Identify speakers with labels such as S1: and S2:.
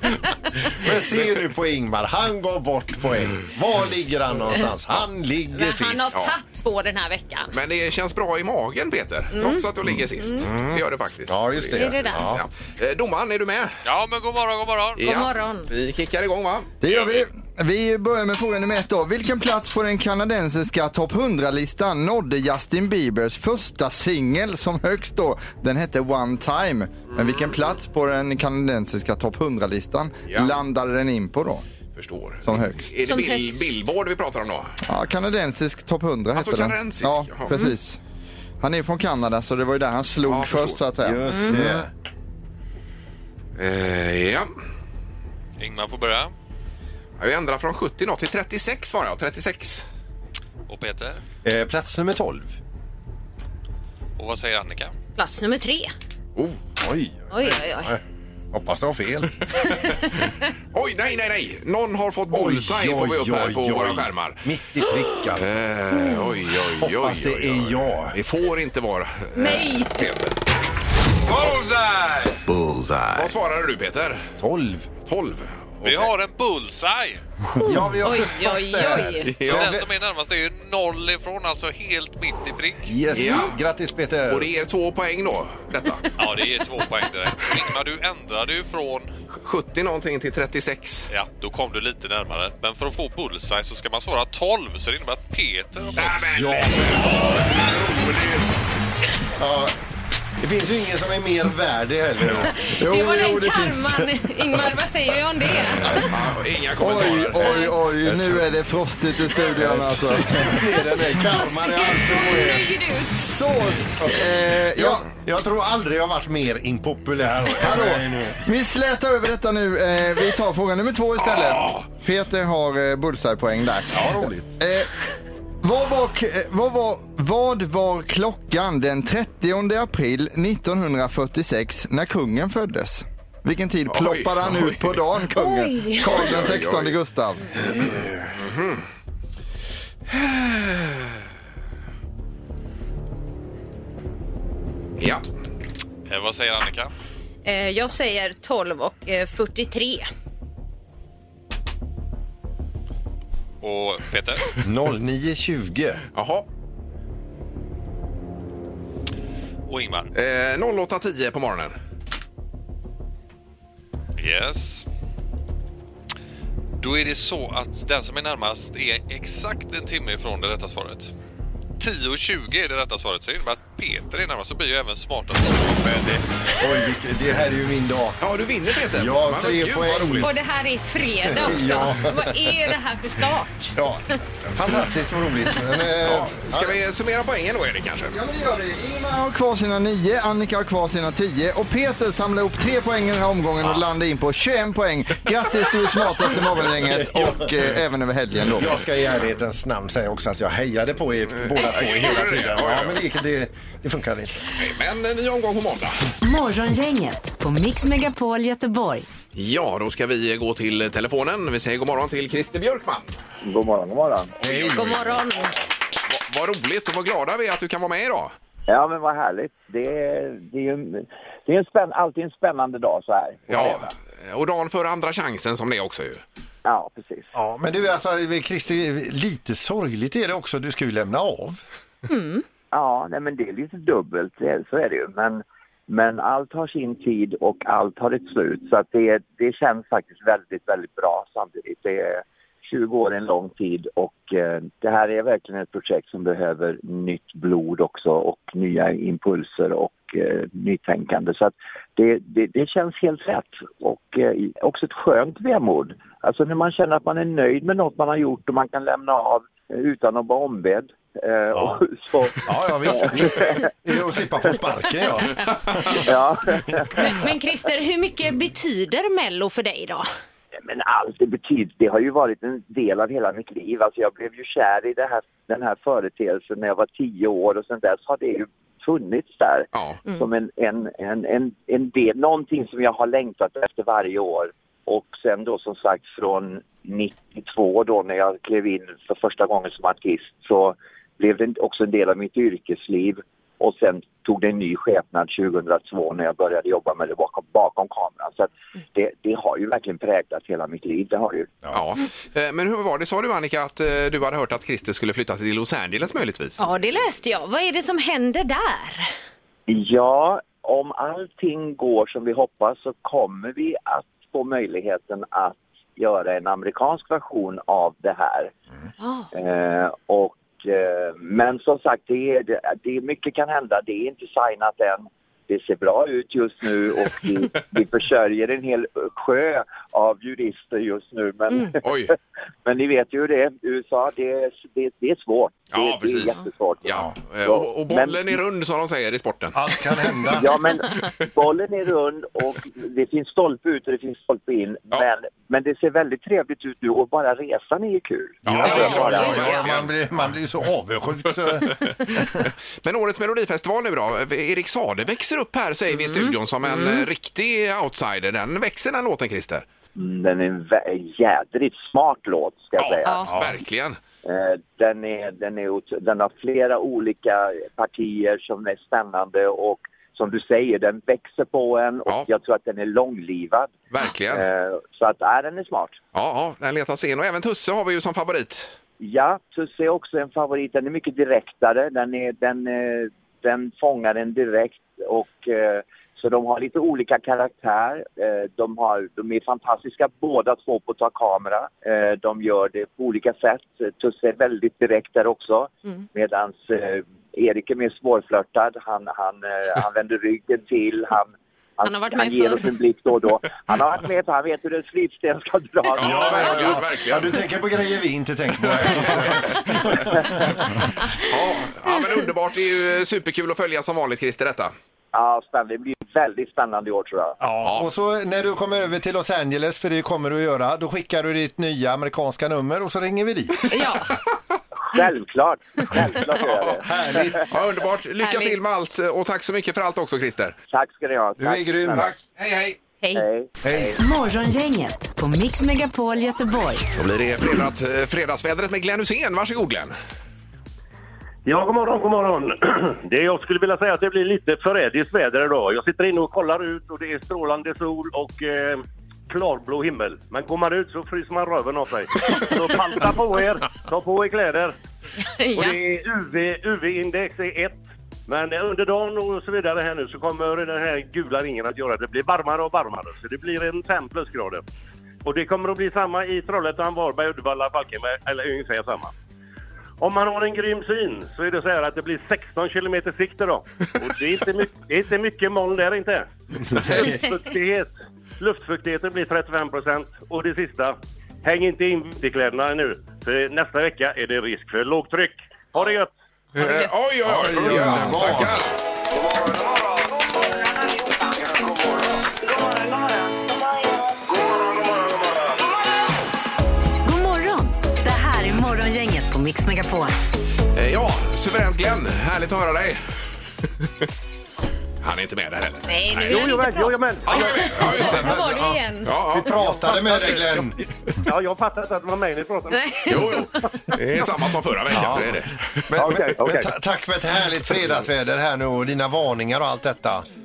S1: Men ser du på Ingmar, han går bort poäng. Var ligger han någonstans? Han ligger
S2: Men han har
S1: sist.
S2: tagit två den här veckan.
S3: Men det känns bra i magen, Peter, trots att du ligger sist. Det gör det faktiskt.
S1: Ja, just det.
S2: Mm. Är det där?
S3: Ja. Eh, Domaren, är du med?
S4: Ja, men god morgon, god morgon.
S3: God
S2: morgon.
S3: Vi kickar igång, va?
S5: Det gör vi. Vi börjar med fråga nummer ett då. Vilken plats på den kanadensiska topp 100-listan nådde Justin Biebers första singel som högst då? Den hette One Time. Men vilken plats på den kanadensiska topp 100-listan
S3: Ja.
S5: landade den in på då?
S3: Förstår.
S5: Som högst.
S3: Är det
S2: Som
S3: bil-
S2: högst.
S3: Billboard vi pratar om då?
S5: Ja, kanadensisk topp 100 hette
S3: Alltså
S5: den.
S3: kanadensisk,
S5: Ja,
S3: jaha.
S5: precis. Han är från Kanada så det var ju där han slog
S3: Ja, förstår.
S5: först så att säga. Mm.
S1: Just det.
S3: Eh, ja.
S4: Ingmar får börja.
S3: Jag ändrar från 70 nå till 36 var jag. 36.
S4: Och Peter.
S1: Eh, plats nummer 12.
S4: Och vad säger Annika?
S2: Plats nummer tre.
S1: Oh, oj.
S2: Oj, oj, oj.
S1: Hoppas det var fel.
S3: Oj, nej, nej, nej! Någon har fått bullseye får vi upp här på
S1: oj,
S3: våra
S1: oj.
S3: skärmar.
S1: Mitt i prick alltså.
S3: Eh, oj, oj, oj, oj,
S1: Hoppas det
S3: oj,
S1: är jag.
S3: Det får inte vara... eh,
S2: Nej.
S3: Peter.
S4: Bullseye!
S3: Vad svarade du, Peter?
S1: 12.
S3: 12?
S4: Vi har en bullseye!
S1: Ja, vi har
S2: Oj,
S1: förstått
S2: oj,
S1: det här.
S2: oj.
S3: Ja,
S4: Den som är närmast är ju noll ifrån, alltså helt mitt i prick.
S1: Yes.
S3: Ja.
S1: Grattis
S3: Och
S1: Peter.
S3: det ger två poäng då, detta.
S4: Ja, det är två poäng direkt. Ingmar, du ändrade ju från
S3: 70 någonting till 36.
S4: Ja, då kom du lite närmare. Men för att få bullseye så ska man svara 12, så det innebär att Peter har fått...
S3: Ja.
S1: Det finns ju ingen som är mer värd heller.
S2: Det var
S5: jo,
S2: den
S5: det finns
S2: karman. Ingmar, vad säger vi om det?
S3: Inga
S5: Oj,
S3: kommentarer.
S5: oj, oj, nu är det frostigt i studion alltså.
S1: Det är den där
S2: Han
S1: karman i
S2: ser
S1: allt som
S2: så
S1: är.
S2: nöjd ut.
S5: Sås! Eh, ja,
S1: Ja, jag tror aldrig jag varit mer impopulär.
S5: Hallå. Vi slätar över detta nu. Eh, vi tar fråga nummer två istället. Peter har eh, bullseye-poäng där.
S1: Ah. Ja, roligt.
S5: Eh, vad, var, k- eh, vad, var, vad var klockan den 30 april 1946 när kungen föddes? Vilken tid
S3: Oj,
S5: ploppade han
S3: oj.
S5: ut på dagen, kungen?
S2: Oj.
S5: Karl den
S3: Oj, oj,
S5: 16
S3: oj.
S5: Gustav.
S1: Mm-hmm.
S3: Ja.
S4: Eh, vad säger Annika?
S2: Eh, Jag säger 12 och eh, 43.
S4: Och Peter?
S1: 09.20.
S3: Jaha.
S4: Och Ingmar?
S3: Eh, 08.10 på morgonen.
S4: Yes. Då är det så att den som är närmast är exakt en timme ifrån det rätta svaret. 10.20 är det rätta svaret, så det innebär att Peter är närmast så blir ju även smartast.
S1: Men det, oj, vilket- det här är ju min dag.
S3: Ja, du vinner Peter!
S1: Ja,
S3: Men
S1: tre
S3: gud,
S1: poäng.
S3: vad roligt.
S2: Och det här är fredag också.
S1: Ja.
S2: Vad är det här för start?
S1: Ja, fantastiskt vad roligt. Men, eh,
S3: Ja, ska vi summera poängen då, Erik, kanske?
S5: Ja, men det gör vi. Ingmar har kvar sina 9, Annika har kvar sina 10 och Peter samlar ihop tre poäng i den här omgången
S1: Ah.
S5: och landar in på 21 poäng. Grattis, du är smartast i morgongänget och eh, även över helgen då.
S1: Jag ska i ärlighetens namn säga också att jag hejade på er båda två hela tiden. Ja, men det, gick- det, det funkade inte.
S3: Men en ny omgång på måndag.
S6: Morgongänget på Mix Megapol Göteborg.
S3: Ja, då ska vi gå till telefonen. Vi säger god morgon till Christer Björkman.
S7: God morgon, god morgon.
S2: God morgon.
S3: Va- Vad roligt och vad glada vi är att du kan vara med idag.
S7: Ja, men vad härligt. Det är, det är, ju en- det är en spänn, alltid en spännande dag så här.
S3: Eh, Och dagen före andra chansen som det är också ju.
S7: Ja, precis.
S1: Ja, men du, alltså, Christer, lite sorgligt är det också. Du ska ju lämna av.
S7: Mm. Ja, nej, men det är lite dubbelt, det, så är det ju. Men, men allt har sin tid och allt har ett slut. Så att det, det känns faktiskt väldigt, väldigt bra samtidigt. Det är 20 år är en lång tid och eh, det här är verkligen ett projekt som behöver nytt blod också och nya impulser och eh, nytänkande. Så att det, det, det känns helt rätt och eh, också ett skönt vemod. Alltså när man känner att man är nöjd med något man har gjort och man kan lämna av eh, utan att vara ombedd. Eh, och så,
S1: Ja, ja visst. Eh, Och slippa få sparken, ja.
S7: Ja,
S2: Men, men Christer, hur mycket betyder Mello för dig då?
S7: men allt det betyder, det har ju varit en del av hela mitt liv. Alltså jag blev ju kär i det här, den här företeelsen när jag var tio år och sen dess har det ju funnits där.
S3: Ja.
S6: Mm.
S7: Som en, en, en, en, en del, någonting som jag har längtat efter varje år. Och sen då som sagt från 92 då när jag klev in för första gången som artist så blev det också en del av mitt yrkesliv. Och sen tog det en ny skepnad 2002 när jag började jobba med det bakom, bakom kameran. Så att det, det har ju verkligen präglat hela mitt liv, det har ju.
S3: Ja. Eh, Men hur var det, sa du Annika, att eh, du hade hört att Christer skulle flytta till Los Angeles möjligtvis?
S2: Ja, det läste jag. Vad är det som händer där?
S7: Ja, om allting går som vi hoppas så kommer vi att få möjligheten att göra en amerikansk version av det här. Eh, och, eh, men som sagt, det är, det, det är mycket kan hända. Det är inte signat än. Det ser bra ut just nu och vi, vi försörjer en hel sjö av jurister just nu. Men,
S3: Oj,
S7: men ni vet ju hur det är. USA, det, är- det, det är svårt.
S3: Ja,
S7: det, det
S3: precis.
S7: är jättesvårt.
S3: ja. Eh,
S7: Ja,
S3: Och, och bollen
S7: men-
S3: är rund som de säger i sporten.
S1: Allt kan hända.
S7: Ja, men bollen är rund och det finns stolpe ut och det finns stolpe in.
S3: Ja.
S7: Men, men det ser väldigt trevligt ut nu och bara resan är ju kul. Alltså,
S3: Ja,
S1: Ja, ja, ja,
S3: verkligen.
S1: man blir ju man blir ju så avundsjuk. Så...
S3: Men årets melodifestival nu då, Eh, Erik Sade växer upp här säger
S1: Mm.
S3: vi i studion som en eh, riktig outsider. Den växer den låten Christer.
S7: Mm, Den är en vä- jädrigt smart låt, ska jag säga.
S3: verkligen.
S7: Eh, Den, är, den, är, ot- den har flera olika partier som är spännande och som du säger, den växer på en och
S3: Ja.
S7: jag tror att den är långlivad.
S3: Verkligen. Ja,
S7: Eh, Så att, äh, den är smart.
S3: ja, den letar sig in. Och även Tusse har vi ju som favorit.
S7: Ja, Tusse är också en favorit. Den är mycket direktare. Den, är, den, eh, den fångar en direkt. Och, eh, så de har lite olika karaktär. Eh, De, har, de är fantastiska båda två på att ta kamera. Eh, De gör det på olika sätt. Tusse är väldigt direkt där också. Medan Erik är mer svårflörtad. Han, han, eh, han vänder ryggen till. Han,
S2: Han har varit med
S7: han ger
S2: förr.
S7: oss en blick då och då. Han har varit med för han vet hur en slipsten ska dras.
S3: Ja, verkligen.
S1: Ja,
S3: verkligen.
S1: du tänker på grejer vi inte tänker på.
S3: Ja, ja, men underbart. Det är ju superkul att följa som vanligt Christer detta.
S7: Ja, spännande. Det blir väldigt spännande i år tror jag.
S1: Ja. Och så när du kommer över till Los Angeles, för det kommer du att göra, då skickar du ditt nya amerikanska nummer och så ringer vi dit.
S2: Ja,
S7: Självklart, självklart gör jag det.
S1: Härligt!
S3: Ja, underbart. Lycka
S2: Härligt.
S3: till med allt och tack så mycket för allt också Christer.
S7: Tack ska ni ha.
S1: Du är grym.
S3: Hej, hej.
S2: hej.
S7: Hej.
S6: Morgongänget på Mix Megapol Göteborg.
S3: Då blir det fredags, eh, fredagsvädret med Glenn Hussein. Varsågod Glenn.
S8: Ja, god morgon, god morgon. Det jag skulle vilja säga att det blir lite förrädiskt väder idag. Jag sitter inne och kollar ut och det är strålande sol och eh, klarblå himmel. Men går man ut så fryser man röven av sig. Så panta på er, ta på er kläder. Och
S2: Ja.
S8: det är UV, UV-index är 1. Men under dagen och så vidare här nu så kommer den här gula ringen att göra att det blir varmare och varmare. Så det blir en 5 plusgrader. Och det kommer att bli samma i Trollhättan, Varberg, Uddevalla, Falkenberg, eller ungefär samma. Om man har en grym syn så är det så här att det blir 16 kilometer sikt idag. Och det är inte mycket, det är inte mycket moln där inte. Luftfuktighet. Luftfuktigheten blir 35 procent. Och det sista, häng inte in vinterkläderna nu. För nästa vecka är det risk för lågtryck. Ha det gött!
S3: Eh, Oj, oj, oj!
S1: Oj, oj,
S3: Underbart.
S1: oj.
S6: God morgon! Det här är Morgongänget på Mix Megapol.
S3: Eh, Ja, suveränt Glenn. Härligt att höra dig. Han är inte med där heller.
S2: Nej, nu
S8: Jo,
S2: är
S8: jo,
S2: jag inte
S8: jo,
S2: bra.
S8: jo, men.
S3: Ja, jag är med. Ja, just
S2: Där
S3: det.
S2: var du igen.
S3: Ja, ja.
S1: Pratade med dig Glenn.
S8: Ja, jag fattar inte att det var mig ni pratade med.
S3: Jo, jo. Det är samma som förra veckan. Det är det.
S1: Men,
S8: Okej,
S1: men,
S8: okej.
S1: ta- tack för ett härligt fredagsväder här nu och dina varningar och allt detta.